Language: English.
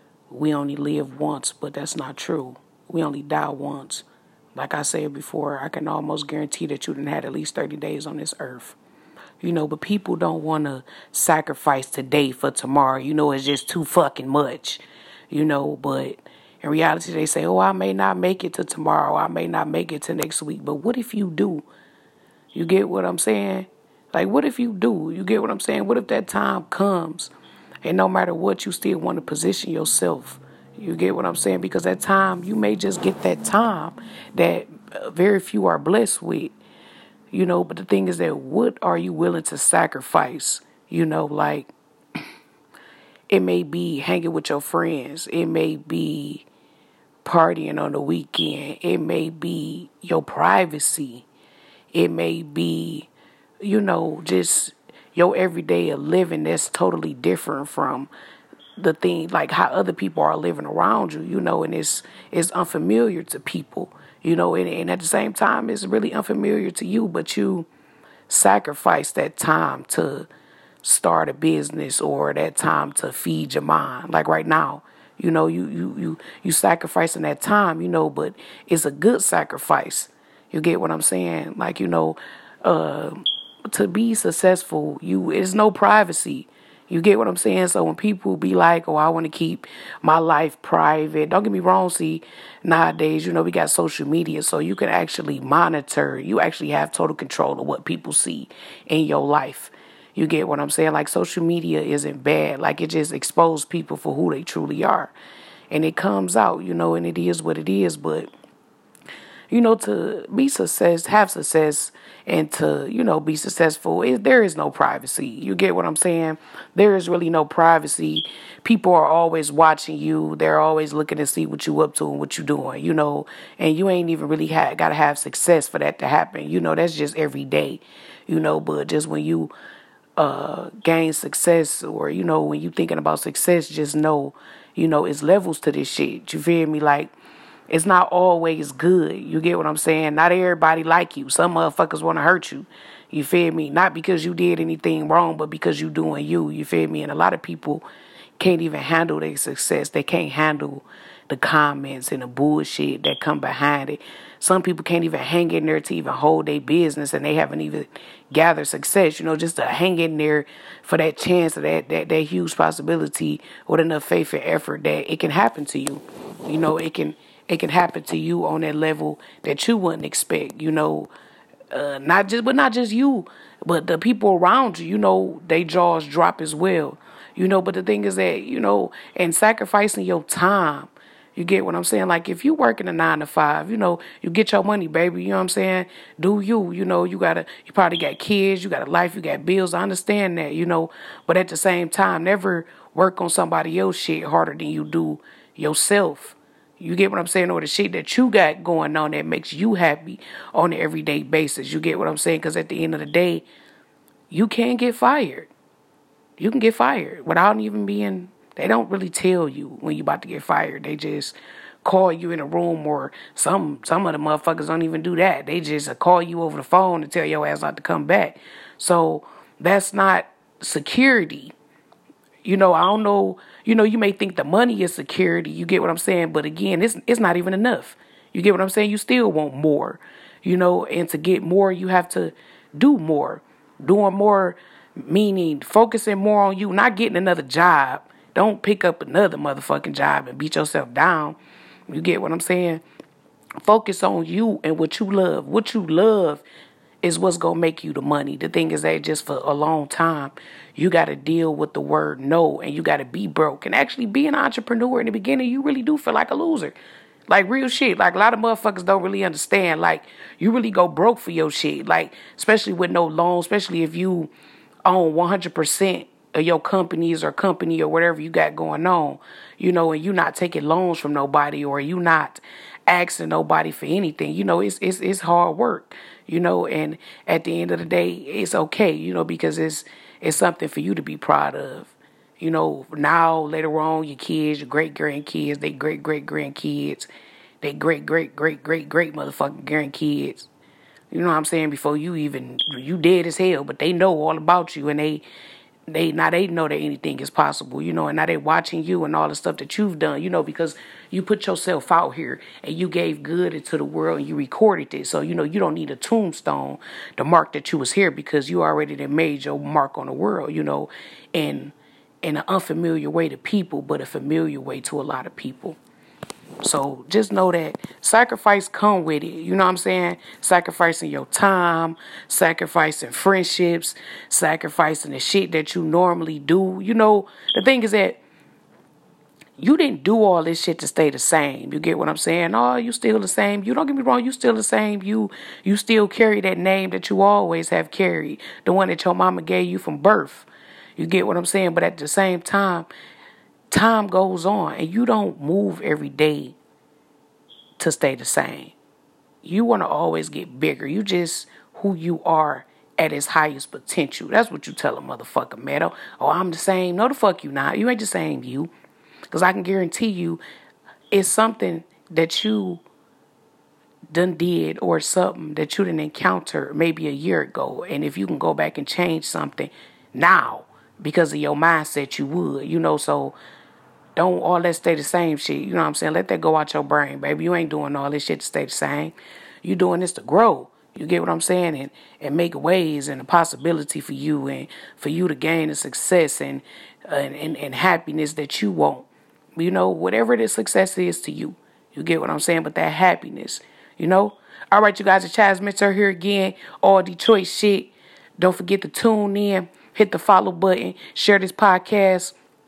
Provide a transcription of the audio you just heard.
we only live once, but that's not true. We only die once. Like I said before, I can almost guarantee that you didn't had at least 30 days on this earth you know, but people don't want to sacrifice today for tomorrow. You know, it's just too fucking much, you know, but in reality, they say, oh, I may not make it to tomorrow. I may not make it to next week. But what if you do? You get what I'm saying? Like, what if you do? You get what I'm saying? What if that time comes and no matter what, you still want to position yourself? You get what I'm saying? Because that time, you may just get that time that uh, very few are blessed with. You know, but the thing is that what are you willing to sacrifice? You know, like it may be hanging with your friends, it may be partying on the weekend, it may be your privacy, it may be, you know, just your everyday of living that's totally different from the thing like how other people are living around you, you know, and it's it's unfamiliar to people you know, and, and at the same time, it's really unfamiliar to you, but you sacrifice that time to start a business or that time to feed your mind. Like right now, you know, you you you you sacrificing that time, you know, but it's a good sacrifice. You get what I'm saying? Like you know, uh, to be successful, you it's no privacy. You get what I'm saying? So when people be like, oh, I want to keep my life private, don't get me wrong. See, nowadays, you know, we got social media, so you can actually monitor. You actually have total control of what people see in your life. You get what I'm saying? Like social media isn't bad. Like it just exposes people for who they truly are. And it comes out, you know, and it is what it is. But you know, to be success, have success, and to, you know, be successful, it, there is no privacy. You get what I'm saying? There is really no privacy. People are always watching you. They're always looking to see what you up to and what you doing, you know, and you ain't even really got to have success for that to happen. You know, that's just every day, you know, but just when you uh, gain success or, you know, when you thinking about success, just know, you know, it's levels to this shit. You feel me? Like, it's not always good. You get what I'm saying? Not everybody like you. Some motherfuckers want to hurt you. You feel me? Not because you did anything wrong, but because you doing you. You feel me? And a lot of people can't even handle their success. They can't handle the comments and the bullshit that come behind it. Some people can't even hang in there to even hold their business and they haven't even gathered success, you know, just to hang in there for that chance of that, that, that huge possibility with enough faith and effort that it can happen to you. You know, it can it can happen to you on that level that you wouldn't expect. You know, uh, not just but not just you, but the people around you. You know, they jaws drop as well. You know, but the thing is that you know, and sacrificing your time. You get what I'm saying? Like if you working a nine to five, you know, you get your money, baby. You know what I'm saying? Do you? You know, you gotta. You probably got kids. You got a life. You got bills. I understand that. You know, but at the same time, never work on somebody else shit harder than you do yourself. You get what I'm saying? Or the shit that you got going on that makes you happy on an everyday basis. You get what I'm saying? Because at the end of the day, you can get fired. You can get fired without even being, they don't really tell you when you about to get fired. They just call you in a room or some some of the motherfuckers don't even do that. They just call you over the phone and tell your ass not to come back. So that's not security. You know, I don't know. You know, you may think the money is security. You get what I'm saying? But again, it's it's not even enough. You get what I'm saying? You still want more. You know, and to get more, you have to do more. Doing more meaning focusing more on you, not getting another job. Don't pick up another motherfucking job and beat yourself down. You get what I'm saying? Focus on you and what you love. What you love is what's gonna make you the money. The thing is that just for a long time, you gotta deal with the word no and you gotta be broke. And actually be an entrepreneur in the beginning, you really do feel like a loser. Like real shit. Like a lot of motherfuckers don't really understand. Like you really go broke for your shit. Like especially with no loan, especially if you own one hundred percent of your companies or company or whatever you got going on, you know, and you not taking loans from nobody or you not asking nobody for anything. You know, it's it's it's hard work you know, and at the end of the day, it's okay, you know, because it's it's something for you to be proud of. You know, now later on, your kids, your great grandkids, they great great grandkids, they great great great great great motherfucking grandkids. You know what I'm saying? Before you even you dead as hell, but they know all about you and they they now they know that anything is possible, you know, and now they watching you and all the stuff that you've done, you know, because you put yourself out here and you gave good into the world and you recorded it. So, you know, you don't need a tombstone to mark that you was here because you already done made your mark on the world, you know, in in an unfamiliar way to people, but a familiar way to a lot of people. So just know that sacrifice come with it. You know what I'm saying? Sacrificing your time, sacrificing friendships, sacrificing the shit that you normally do. You know, the thing is that you didn't do all this shit to stay the same. You get what I'm saying? Oh, you still the same. You don't get me wrong, you still the same. You you still carry that name that you always have carried, the one that your mama gave you from birth. You get what I'm saying? But at the same time, time goes on and you don't move every day to stay the same. You want to always get bigger. You just who you are at its highest potential. That's what you tell a motherfucker, man. Oh, I'm the same. No, the fuck you not. You ain't the same you. Because I can guarantee you it's something that you done did or something that you didn't encounter maybe a year ago. And if you can go back and change something now because of your mindset, you would. You know, so don't all that stay the same shit. You know what I'm saying? Let that go out your brain, baby. You ain't doing all this shit to stay the same. You doing this to grow. You get what I'm saying? And and make ways and a possibility for you and for you to gain the success and and, and, and happiness that you want. You know, whatever the success is to you. You get what I'm saying? But that happiness, you know? All right, you guys, it's Chaz Mentor here again. All Detroit shit. Don't forget to tune in, hit the follow button, share this podcast